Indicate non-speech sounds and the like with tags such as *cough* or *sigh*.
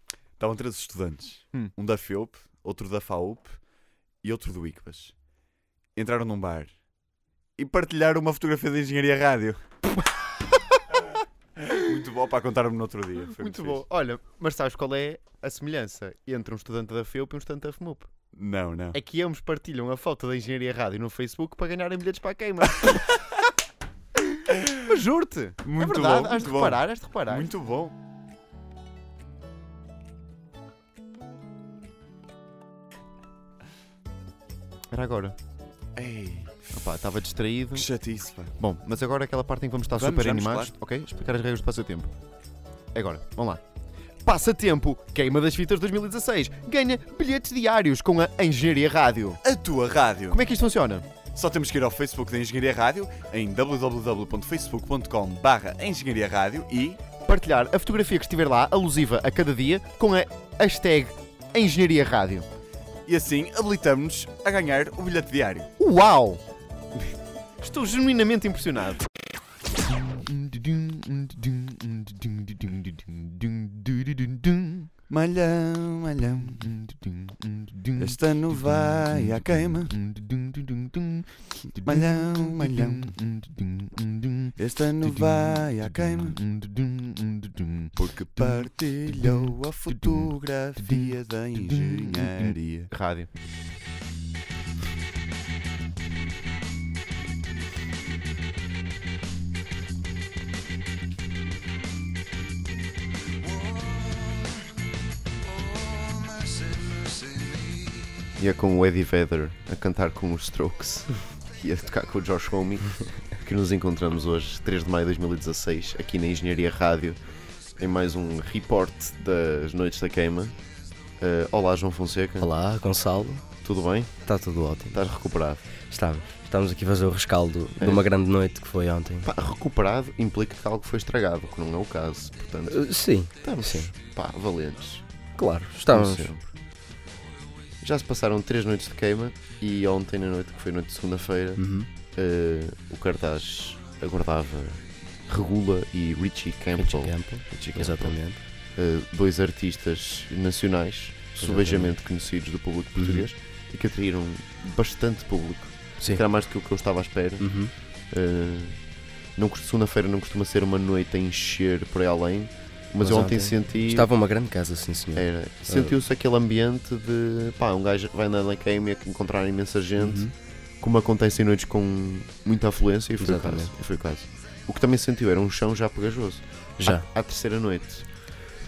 Estavam três estudantes. Hum. Um da FEUP, outro da FAUP e outro do ICBAS. Entraram num bar e partilharam uma fotografia da Engenharia *laughs* Rádio. Muito bom para contar-me no outro dia. Foi Muito muito bom. Olha, mas sabes qual é a semelhança entre um estudante da FEUP e um estudante da FMUP? fixe. Não, não. É que ambos partilham a foto da Engenharia Rádio no Facebook para ganharem bilhetes para a *laughs* queima. mas juro-te! Muito é verdade, Has bom, de muito bom. reparar, has de reparar. Muito bom. Era agora. Ei, Opa, estava distraído. que chatice, pá. Bom, mas agora aquela parte em que vamos estar Vamos, super vamos, animados, ok? Explicar as regras do passatempo. Agora, vamos lá. Passatempo, queima das fitas 2016, ganha bilhetes diários com a Engenharia Rádio. A tua rádio. Como é que isto funciona? Só temos que ir ao Facebook da Engenharia Rádio em www.facebook.com barra Engenharia Rádio e... Partilhar a fotografia que estiver lá, alusiva a cada dia, com a hashtag Engenharia Rádio. E assim habilitamos-nos a ganhar o bilhete diário. Uau! Estou genuinamente impressionado. Malhão, malhão, esta nuvaia a queima. Malhão, malhão, esta nuvaia a queima. Porque partilhou a fotografia da engenharia. Rádio. E é com o Eddie Vedder a cantar com os Strokes *laughs* e a tocar com o Josh Homme que nos encontramos hoje, 3 de maio de 2016, aqui na Engenharia Rádio, em mais um report das Noites da Queima. Eh, olá, João Fonseca. Olá, Gonçalo. Tudo bem? Está tudo ótimo. Estás recuperado? Estamos. Estamos aqui a fazer o rescaldo de uma grande noite que foi ontem. Pá, recuperado implica que algo foi estragado, que não é o caso. Portanto, Uh, Sim, estamos sim. pá, valentes. claro. como Estamos. sempre. Já se passaram três noites de queima e ontem na noite, que foi noite de segunda-feira, Uhum. eh, o cartaz aguardava Regula e Richie Richie Campbell. Campbell, Richie Campbell. Exatamente. Eh, dois artistas nacionais, subejamente conhecidos do público português e que atraíram bastante público. Uhum. Sim. Que era mais do que o que eu estava à espera. Uhum. Uh, não cost- segunda-feira não costuma ser uma noite a encher por aí além, mas, Mas eu ontem, ontem senti. Estava uma grande casa, sim senhor. era- Sentiu-se aquele ambiente de pá, um gajo vai andar na queima e encontrar imensa gente, Uhum. como acontece em noites com muita afluência, e foi, o caso, Exatamente. e foi o caso. O que também sentiu era um chão já pegajoso. Já. À, à terceira *laughs* noite.